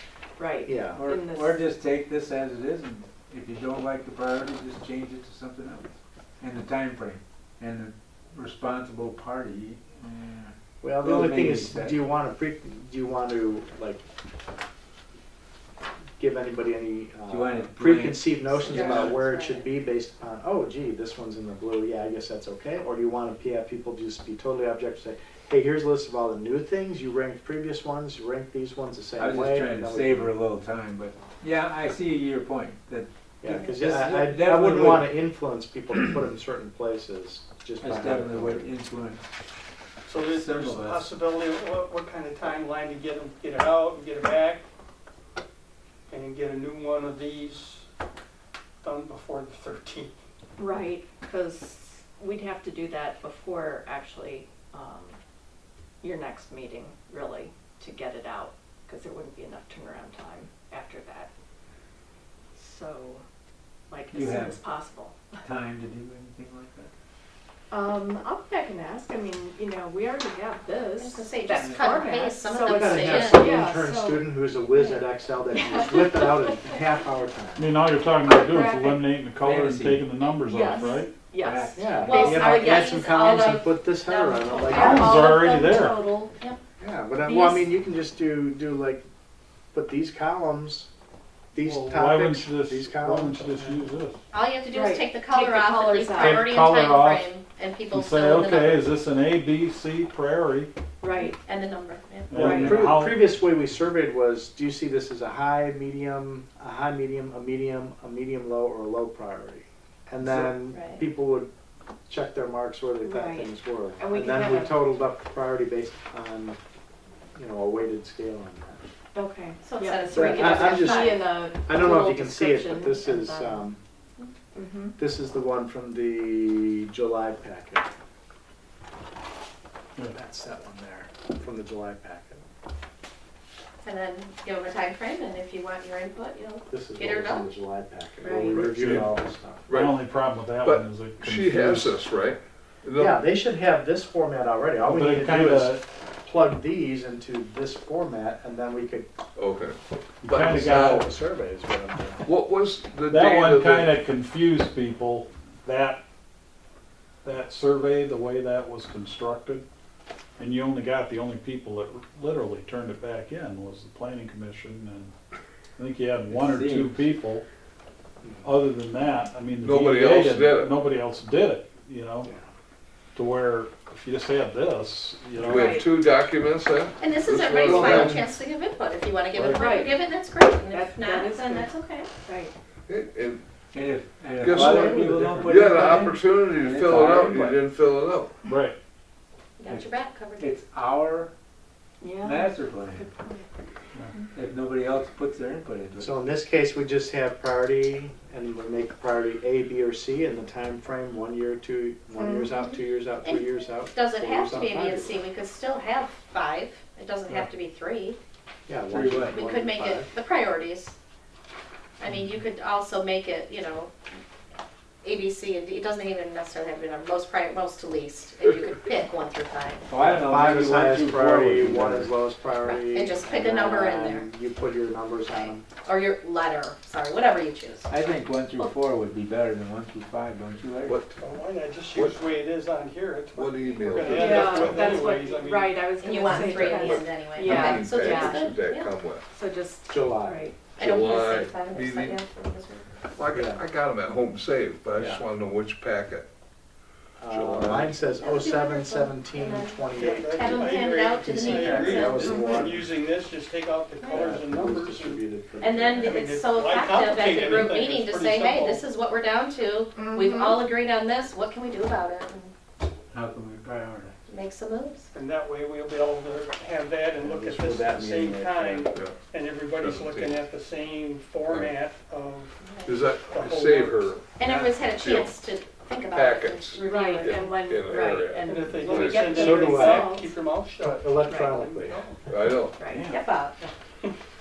Right. Yeah. Or, In this- or just take this as it is, and if you don't like the priority, just change it to something else. And the time frame and the responsible party. uh, Well, the Those only may thing be is, set. do you want to pre, do you want to, like, give anybody any Do you want uh, it preconceived notions Yeah. about where it Right. should be based upon, oh gee, this one's in the blue, yeah, I guess that's okay? Or do you want to have people just be totally objective, say, hey, here's a list of all the new things, you ranked previous ones, you ranked these ones the same way? I was just trying and to then we- savor a little time, but, yeah, I see your point, that Yeah, because This- I, I- I that wouldn't would- want to influence people to put them in certain places just by. that's how they definitely come what through. influence. So there's there's a Several of us. possibility of what, what kind of timeline to get them, get it out and get it back. And then get a new one of these done before the thirteenth. Right, because we'd have to do that before actually um, your next meeting, really, to get it out, because there wouldn't be enough turnaround time after that. So, like, as You soon have- as possible. Time to do anything like that? Um, I'll go back and ask, I mean, you know, we already have I was this. gonna say, that just cut and format, paste some of so them You it's- gotta say have it. some yeah, intern so- student who's a whiz at Excel that can just whip it out in half hour I time. mean, all you're talking about doing is Graphic. eliminating the color and Fantasy. taking the numbers off, Yes. right? Yes. Yeah, Well, you know, are add some these columns all and of put this header on it, them like, total? yeah, Columns are already there. Total, but, I- well, I These- mean, you can just do, do like, put these columns, these Well, Why topics, wouldn't you these just, why wouldn't columns. you just use this? All you have to do Right. is take the Take color the off, at colors least out. priority and Color time off. frame, and people And say, fill in the okay, number. is this an A, B, C priority? right, And the number, yeah. And Right. Pre- how- Previous way we surveyed was, do you see this as a high, medium, a high, medium, a medium, a medium, low, or a low priority? And then Right. people would check their marks where they thought Right. things were. And we And can then have we a- totaled up the priority based on, you know, a weighted scale on that. okay. So it's yeah. at a three, We I- can I'm just just- see in the I don't know little if you can see it, but description this and uh, is, then- um, Mhm. this is the one from the July packet. Yeah. That's that one there, from the July packet. And then give them a time frame, and if you want your input, you know, This is Get what her was in done. the July packet, where we Right. reviewed all this stuff. My Right. only problem with that But one is it She has confuses- this, right? The- Yeah, they should have this format already. All we But need it to do is kinda, plug these into this format, and then we could Okay. kinda But file got, the surveys. what I'm doing. what was the that date one of the? kinda confused people, that, that survey, the way that was constructed. And you only got, the only people that literally turned it back in was the planning commission and I think you had one or two Seems. people people. Other than that, I mean. the Nobody DEA else didn't- did it. Nobody else did it, you know? Yeah. to where if you just had this, you know, We Right. have two documents then? and this This is everybody's one, final um, chance to give input. If you wanna give it, you Right. give it, that's great, and That- if that not, is then good. that's okay. Right, And- and And if, and if Guess other what? people don't put You had an it opportunity And to it's fill it our out, you input. didn't fill it out. right. Got your back covered. in, it's our yeah. master plan. If nobody else puts their input into it. So in this case, we just have priority, and we make priority A, B, or C, and the time frame one year, two, one years out, two years out, three years out. Does it four have years to out, be a B five and years C? We could still have five. It doesn't have to be three. out. Yeah. Three one year, what? We one could year, make it five. the priorities. I mean, you could also make it, you know, A, B, C, and D. It doesn't even necessarily have to be number, most prior, most to least. If you could pick one through five. Oh, I don't know, Five maybe is one highest through four would priority, be one better. is lowest priority. And just pick a number in then You put your numbers on them. Or your letter, sorry, whatever you choose. I think one through four would be better than one through five, don't you, Larry? What, Well, Why not just use the way it is on here? It's what what email? we're gonna did- end up Yeah, with that's anyways. I what, mean, right, I was And gonna you want say three at the that. end anyway. How Yeah. many So just pages good, did that yeah. come with? So just, July. right, I don't want July, to say five, I just BB. like, yeah, just- Well, I got, I got them at home saved, but I just Yeah. wanna know which packet. Uh, July. mine says oh seven seventeen twenty-eight. I- I Have them handed agree. out to the I meeting. agree. That was the one. Using this, just take out the colors and It was numbers and distributed for- And then I mean, it's it's so like effective at the complicated group thing, meeting it's to pretty say, hey, simple. this is what we're down to. We've all agreed on this, what can we do about it? And How can we prioritize? Make some moves. And that way we'll be able to have that and look at this at the same time, Yeah. and everybody's looking at the same format of, Does that save her? And everyone's had a Yeah. chance to think about it. Packets. and review right, it. and when, in an right, area. and and if they when we don't get send the So do I. anything, results, keep your mouth Uh, shut. Electronically. I know. Right, Right. yep, out.